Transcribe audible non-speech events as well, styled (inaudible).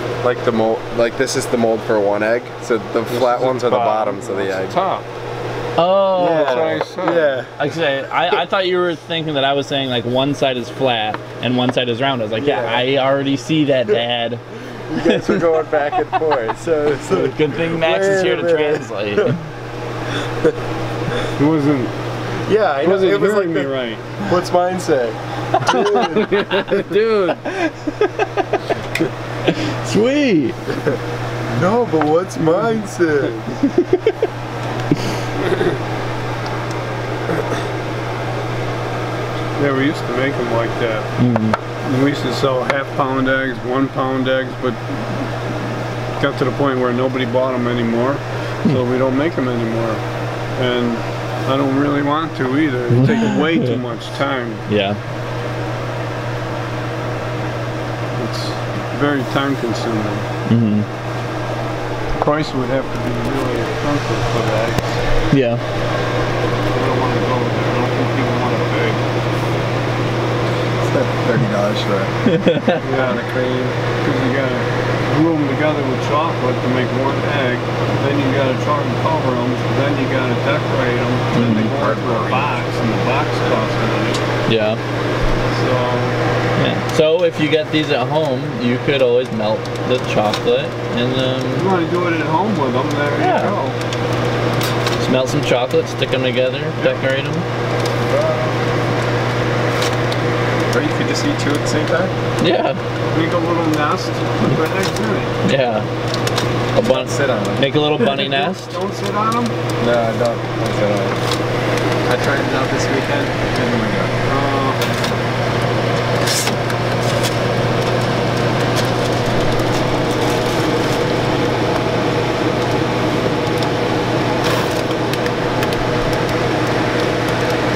like the mold, like this is the mold for one egg. So the flat ones are the bottoms of the That's egg. top. Oh. That's what I said. Yeah. Like I say, I, I thought you were thinking that I was saying like one side is flat and one side is round. I was like, yeah, Yeah. I already see that, Dad. You guys were going back and forth. So it's like, Good thing Max is here to translate. It wasn't, yeah, I it know. wasn't It was like hearing me the, right. what's mine say? Dude. (laughs) Dude. Sweet. (laughs) No, but what's mine say? (laughs) Yeah, we used to make them like that. Mm. We used to sell half pound eggs, one pound eggs, but got to the point where nobody bought them anymore, so we don't make them anymore. And I don't really want to either. It takes (laughs) way too much time. Yeah. It's very time consuming. hmm Price would have to be really expensive for that. Yeah. I don't want to go there. I don't think people want to pay. It's that thirty dollars for (laughs) a Yeah, pound of cream. because you gotta glue them together with chocolate to make one egg. Then you gotta char and cover them. Then you gotta decorate them. Then they go into a box, and the box costs money. Yeah. So Yeah. So if you get these at home, you could always melt the chocolate and then. you um, want to do it at home with them. There Yeah. you go. just melt some chocolate, stick them together, decorate them. Or you could two at the same time. Yeah. Make a little nest. Put the eggs in it. Yeah. A bun- Sit on them. make a little bunny (laughs) nest. Don't sit on them. No, I don't. Don't sit on them. I tried it out this weekend. Oh my god. Oh,